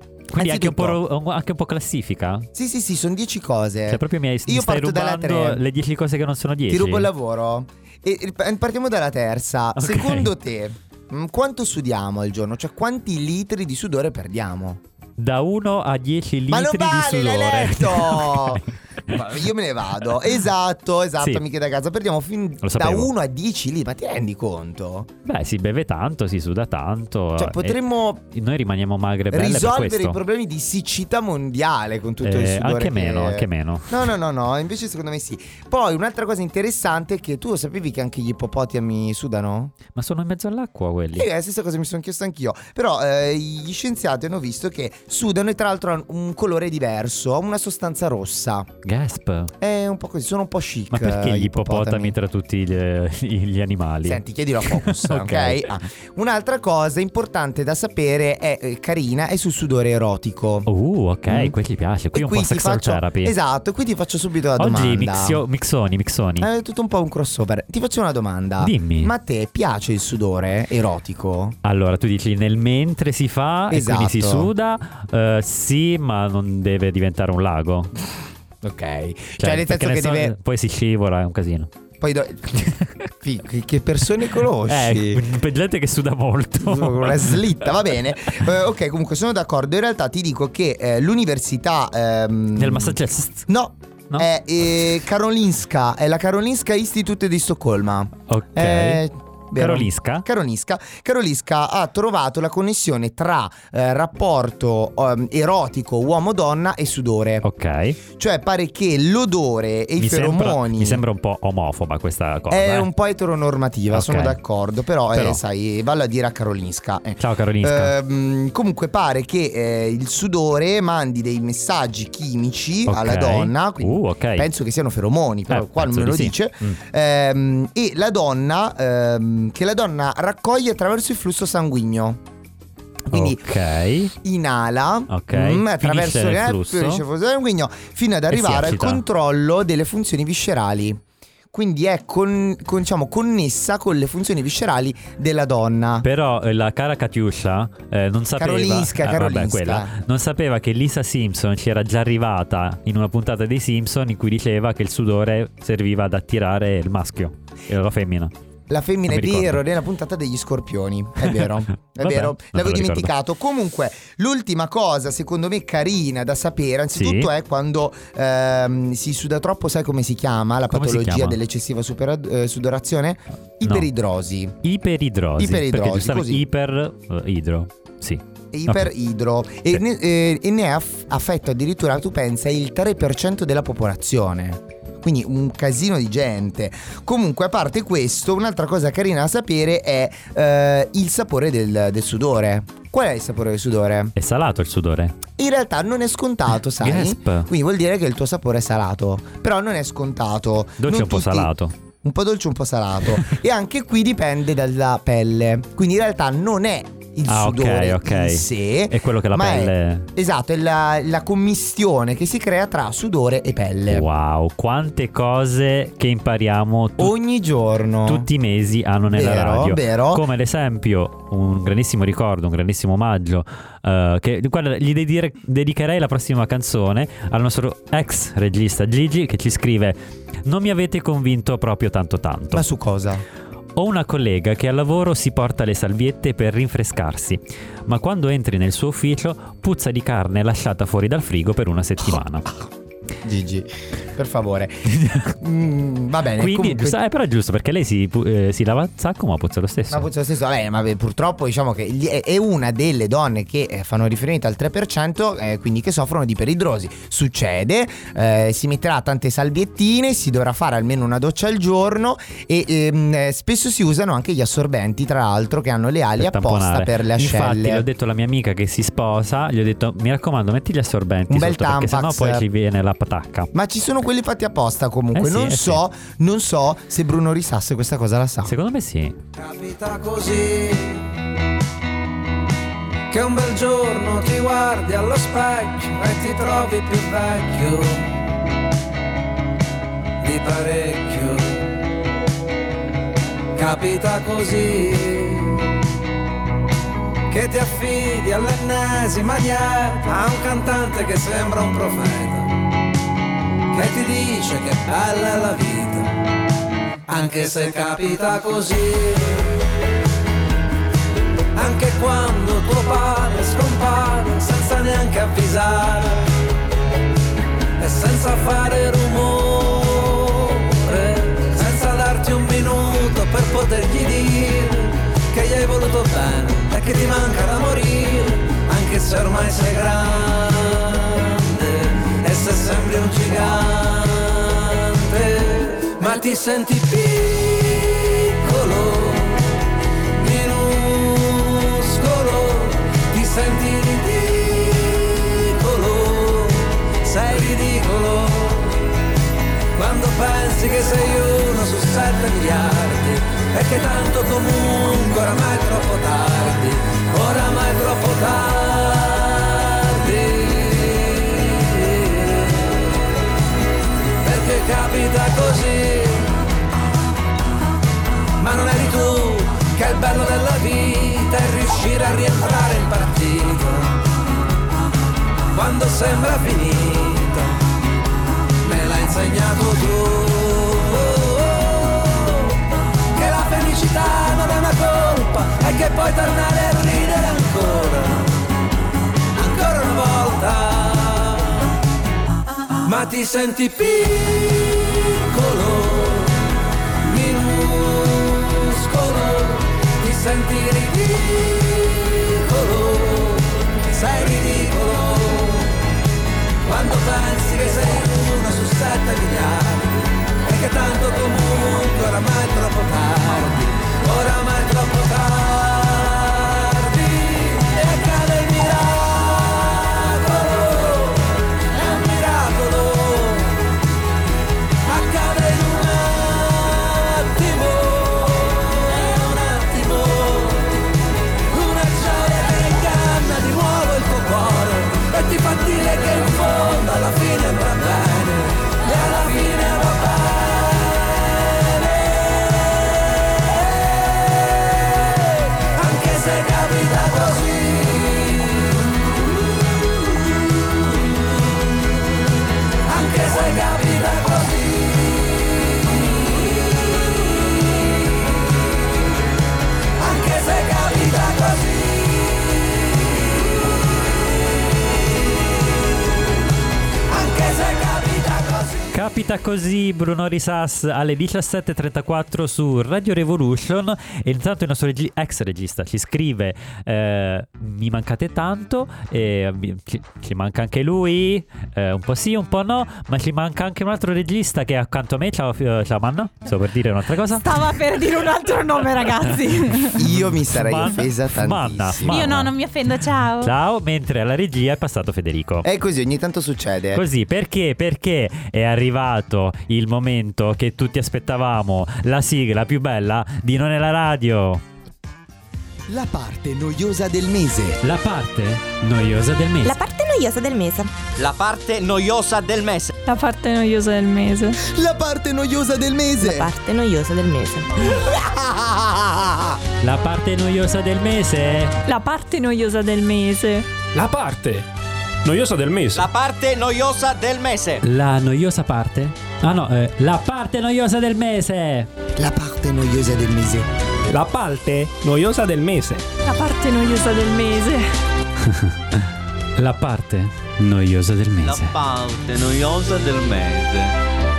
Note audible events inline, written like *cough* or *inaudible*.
Quindi anche Anzitutto- un, po', ro- anche un po' classifica? Sì, sì, sì, sono 10 cose. Cioè proprio mi, hai, mi Io stai parto dalla rubando tre. le 10 cose che non sono 10? Ti rubo il lavoro. E, e partiamo dalla terza. *laughs* Ok. Secondo te, mh, quanto sudiamo al giorno? Cioè, quanti litri di sudore perdiamo? Da 1 a 10 litri Ma non di vale, sudore. l'hai letto! *laughs* Ok. Ma Io me ne vado. Esatto, esatto, Sì. amiche da casa. Perdiamo fin Lo da sapevo. 1 a 10 litri. Ma ti rendi conto? Beh, si beve tanto, si suda tanto. Cioè, eh, potremmo e Noi rimaniamo magre e belle per risolvere questo. i problemi di siccità mondiale con tutto il Eh, sudore. anche che- meno, anche meno. No, no, no, no, invece secondo me sì. Poi un'altra cosa interessante è che tu lo sapevi che anche gli ippopotami sudano? Ma sono in mezzo all'acqua quelli. E la Eh, stessa cosa mi sono chiesto anch'io. Però eh, gli scienziati hanno visto che sudano e tra l'altro hanno un colore diverso, una sostanza rossa. Gasp. È un po' così, sono un po' chic. Ma perché eh, gli ippopotami tra tutti gli, eh, gli animali? Senti, *laughs* chiedilo a Focus, ok? Ok. Ah, un'altra cosa importante da sapere è eh, carina, è sul sudore erotico. Uh, ok, Mm. quel ci piace. Qui E un po' ti sexual faccio- therapy. Esatto, qui ti faccio subito la domanda. Oggi mixio- mixoni, mixoni. È tutto un po' un crossover. Ti faccio una domanda. Dimmi. Ma a te piace il sudore erotico? Allora, tu dici nel mentre si fa Esatto. e quindi si suda. eh, sì, ma non deve diventare un lago. Ok. Cioè, nel perché senso che so- deve. Poi si scivola, è un casino. Poi *laughs* do- Fi- che- Che persone conosci? Eh, *laughs* per gente che suda *laughs* molto. Una slitta, va bene. Eh, ok, comunque sono d'accordo. In realtà ti dico che eh, l'università. ehm, Nel Massachusetts. No. No? È eh, Karolinska, è la Karolinska Institute di Stoccolma. Ok. Eh, vero. Karolinska? Karolinska. Karolinska ha trovato la connessione tra eh, rapporto ehm, erotico uomo-donna e sudore. Ok. Cioè pare che l'odore e i mi, sembra, feromoni mi sembra un po' omofoba questa cosa. è eh. un po' eteronormativa, Ok. sono d'accordo, però, eh, Però. sai, vallo a dire a Karolinska. eh. Ciao Karolinska. Ehm, comunque pare che eh, il sudore mandi dei messaggi chimici Ok. alla donna, quindi Uh, ok. penso che siano feromoni, però Eh, qua non penso me lo di sì. dice. Mm. Ehm, e la donna, ehm, che la donna raccoglie attraverso il flusso sanguigno. Quindi ok. inala Ok. Finisce attraverso nel le- flusso. finisce il flusso sanguigno fino ad arrivare al eccita. controllo delle funzioni viscerali. Quindi è con- con- diciamo, connessa con le funzioni viscerali della donna. Però eh, la cara Katiuscia eh, non sapeva. Karolinska, eh, vabbè, Karolinska. quella. Non sapeva che Lisa Simpson ci era già arrivata in una puntata dei Simpson in cui diceva che il sudore serviva ad attirare il maschio e la femmina. La femmina Non è mi ricordo. *laughs* vero, nella puntata degli scorpioni, è vero. È vero, Vabbè, non me l'avevo lo ricordo. dimenticato. Comunque, l'ultima cosa, secondo me, carina da sapere, anzitutto Sì. è quando ehm, si suda troppo, sai come si chiama la Come si patologia chiama? dell'eccessiva supera- eh, sudorazione? Iperidrosi. Iperidrosi. Iperidrosi, perché giustamente così. iper eh, idro. Sì. Iperidro. E, Sì. ne, eh, e ne è aff- affetto addirittura, tu pensa, il 3% della popolazione. Quindi un casino di gente. Comunque, a parte questo, un'altra cosa carina da sapere è eh, il sapore del, del sudore. Qual è il sapore del sudore? È salato il sudore. In realtà non è scontato, sai? Mm, Gasp. Quindi vuol dire che il tuo sapore è salato. Però non è scontato. Dolce Non un po' tutti- salato. Un po' dolce, un po' salato. e anche qui dipende dalla pelle. Quindi in realtà non è il Ah, ok, sudore ok. in sé. È quello che la Ma è- pelle. Esatto, è la, la commistione che si crea tra sudore e pelle. Wow, quante cose che impariamo tu- Ogni giorno. tutti i mesi hanno nella Vero, radio. vero. Come ad esempio, un grandissimo ricordo, un grandissimo omaggio. eh, che, guarda, gli dedire- dedicherei la prossima canzone al nostro ex regista Gigi che ci scrive: Non mi avete convinto proprio tanto tanto. Ma su cosa? Ho una collega che al lavoro si porta le salviette per rinfrescarsi, ma quando entri nel suo ufficio puzza di carne lasciata fuori dal frigo per *laughs* una settimana. Gigi, per favore. *laughs* Mm, va bene. Quindi, comunque- giusto- eh, però è giusto perché lei si, pu- eh, si lava il sacco ma puzza lo stesso. Ma puzza lo stesso, vabbè, ma beh, purtroppo diciamo che gli- è- è una delle donne che eh, fanno riferimento al 3%, eh, quindi che soffrono di peridrosi. Succede, eh, si metterà tante salviettine, si dovrà fare almeno una doccia al giorno e ehm, eh, spesso si usano anche gli assorbenti, tra l'altro, che hanno le ali per apposta tamponare. per le ascelle. Infatti, l'ho detto alla mia amica che si sposa, gli ho detto: mi raccomando, metti gli assorbenti Un bel sotto, perché sennò Tampax. poi ci viene la patacca. Ma ci sono quelli fatti apposta comunque. Eh sì, non, eh sì. so, non so se Bruno Rissasse questa cosa la sa. Secondo me sì. Capita così che un bel giorno ti guardi allo specchio e ti trovi più vecchio di parecchio. Capita così che ti affidi all'ennesima dieta a un cantante che sembra un profeta che ti dice che bella è la vita anche se capita così. Anche quando tuo padre scompare senza neanche avvisare e senza fare rumore, senza darti un minuto per potergli dire che gli hai voluto bene e che ti manca da morire, anche se ormai sei grande e se sembri un gigante, ma ti senti piccolo, minuscolo, ti senti ridicolo, sei ridicolo quando pensi che sei uno su sette miliardi e che tanto comunque oramai è troppo tardi, oramai è troppo tardi. Perché capita così, ma non eri tu che il bello della vita è riuscire a rientrare in partita quando sembra finita me l'ha insegnato tu che la felicità non è una colpa e che puoi tornare a ridere ancora ancora una volta ma ti senti piccolo minuscolo ti senti ridicolo sei ridicolo quando pensi che sei uno su sette miliardi e che tanto comunque oramai è troppo tardi, oramai è troppo tardi e accade il miracolo, è un miracolo, accade in un attimo, è un attimo una gioia che inganna di nuovo il tuo cuore e ti fa dire che in fondo alla fine va bene e alla fine va bene finita così Bruno Risas alle 17.34 su Radio Revolution e intanto il nostro regi- ex regista ci scrive eh, mi mancate tanto e mi- ci, ci manca anche lui eh, un po' sì un po' no ma ci manca anche un altro regista che è accanto a me ciao, eh, ciao Manno sto per dire un'altra cosa Stava per dire un altro nome, ragazzi. Io mi sarei Manna- offesa Manna, tantissimo. Manna. Io no, non mi offendo, ciao. ciao mentre alla regia è passato Federico È così, ogni tanto succede. Così, perché? Perché è arrivato il momento che tutti aspettavamo, la sigla più bella di Non è la radio, La parte noiosa del mese. la parte noiosa del mese. La parte noiosa del mese. La parte noiosa del mese. La parte noiosa del mese. La parte noiosa del mese. La parte noiosa del mese. Ah. La parte noiosa del mese. La parte noiosa del mese. La parte noiosa del mese. La parte noiosa del mese. La noiosa parte? Ah no, eh, la parte noiosa del mese. La parte noiosa del mese. La parte noiosa del mese. La parte noiosa del mese. *laughs* La parte noiosa del La mese. parte noiosa del mese.